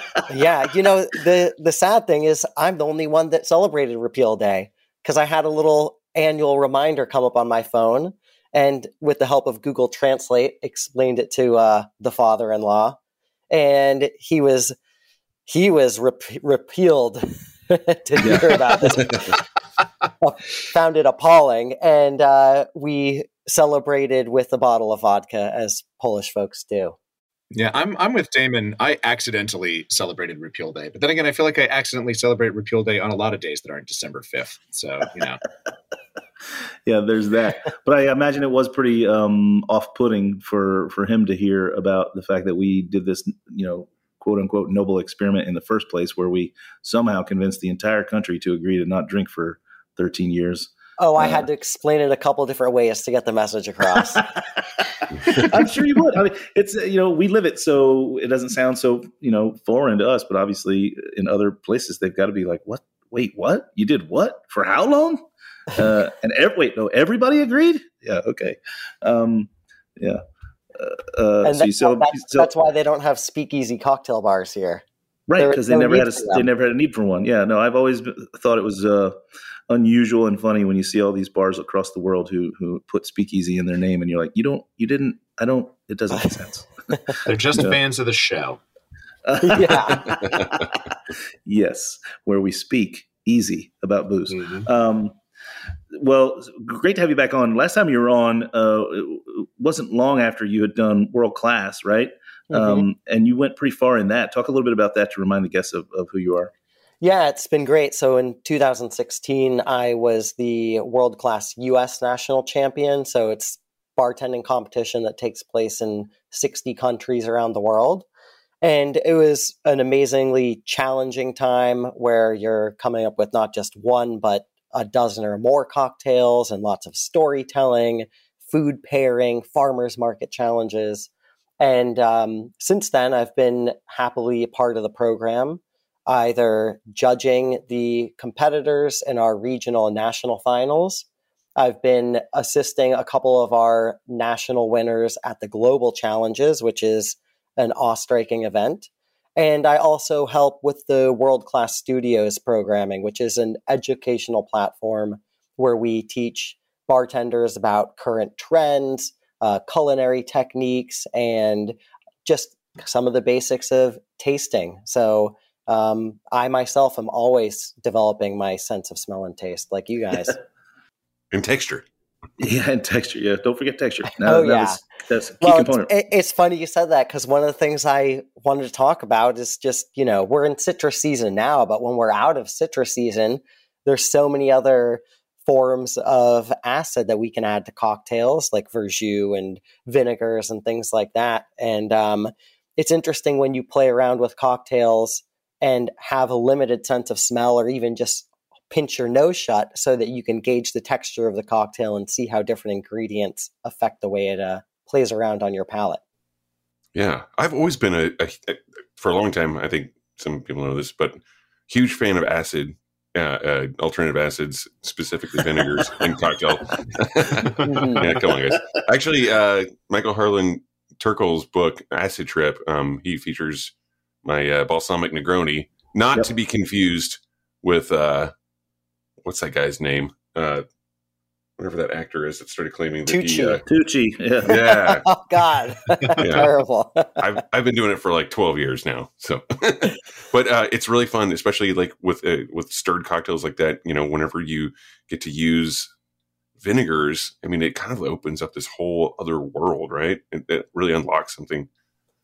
yeah, you know the the sad thing is I'm the only one that celebrated Repeal Day because I had a little annual reminder come up on my phone, and with the help of Google Translate, explained it to uh, the father-in-law, and he was he was rep- repealed to hear about this. Found it appalling, and uh, we celebrated with a bottle of vodka, as Polish folks do. Yeah, I'm I'm with Damon. I accidentally celebrated Repeal Day, but then again, I feel like I accidentally celebrate Repeal Day on a lot of days that aren't December 5th. So, you know. Yeah, there's that. but I imagine it was pretty um, off-putting for for him to hear about the fact that we did this, you know, quote unquote noble experiment in the first place, where we somehow convinced the entire country to agree to not drink for 13 years. Oh, I Uh, had to explain it a couple different ways to get the message across. I'm sure you would. I mean, it's uh, you know we live it, so it doesn't sound so you know foreign to us. But obviously, in other places, they've got to be like, "What? Wait, what? You did what? For how long?" Uh, and ev- wait, no, everybody agreed. Yeah, okay, um, yeah. Uh, uh, and so you that- sell, that's, sell- that's why they don't have speakeasy cocktail bars here. right because they no never had a they never had a need for one. Yeah, no, I've always thought it was uh, unusual and funny when you see all these bars across the world who who put speakeasy in their name, and you're like, you don't, you didn't, I don't. It doesn't make sense. They're just Yeah. fans of the show. Yeah. yes, where we speak easy about booze. Mhm. Um, well, great to have you back on. Last time you were on, uh, it wasn't long after you had done world class, right? Mhm. Um, and you went pretty far in that. Talk a little bit about that to remind the guests of, of who you are. Yeah, it's been great. So in 2016, I was the world class US national champion. So it's bartending competition that takes place in 60 countries around the world. And it was an amazingly challenging time where you're coming up with not just one, but a dozen or more cocktails and lots of storytelling, food pairing, farmers market challenges. And um, since then, I've been happily a part of the program either judging the competitors in our regional and national finals. I've been assisting a couple of our national winners at the global challenges, which is an awe striking event. And I also help with the World Class Studios programming, which is an educational platform where we teach bartenders about current trends, uh, culinary techniques, and just some of the basics of tasting. So um, I myself am always developing my sense of smell and taste, like you guys. and texture. Yeah, and texture. Yeah, don't forget texture. Oh, that yeah. was- that's a key well, it's, component. it- it's funny you said that because one of the things I wanted to talk about is just you know we're in citrus season now, but when we're out of citrus season, there's so many other forms of acid that we can add to cocktails like verjus and vinegars and things like that. And um, it's interesting when you play around with cocktails and have a limited sense of smell or even just pinch your nose shut so that you can gauge the texture of the cocktail and see how different ingredients affect the way it uh, plays around on your palate. Yeah, I've always been a, a, a, for a long time. I think some people know this, but huge fan of acid, uh, uh, alternative acids, specifically vinegars in cocktail. yeah, come on, guys. Actually, uh, Michael Harlan Turkell's book Acid Trip, um, he features my uh, balsamic Negroni, not yep. to be confused with uh, what's that guy's name? Uh, whatever that actor is that started claiming that Tucci. he uh, Tucci. Yeah. yeah. oh God. Terrible. I've I've been doing it for like 12 years now. So but uh, it's really fun, especially like with uh, with stirred cocktails like that, you know, whenever you get to use vinegars, I mean it kind of opens up this whole other world, right? It, it really unlocks something.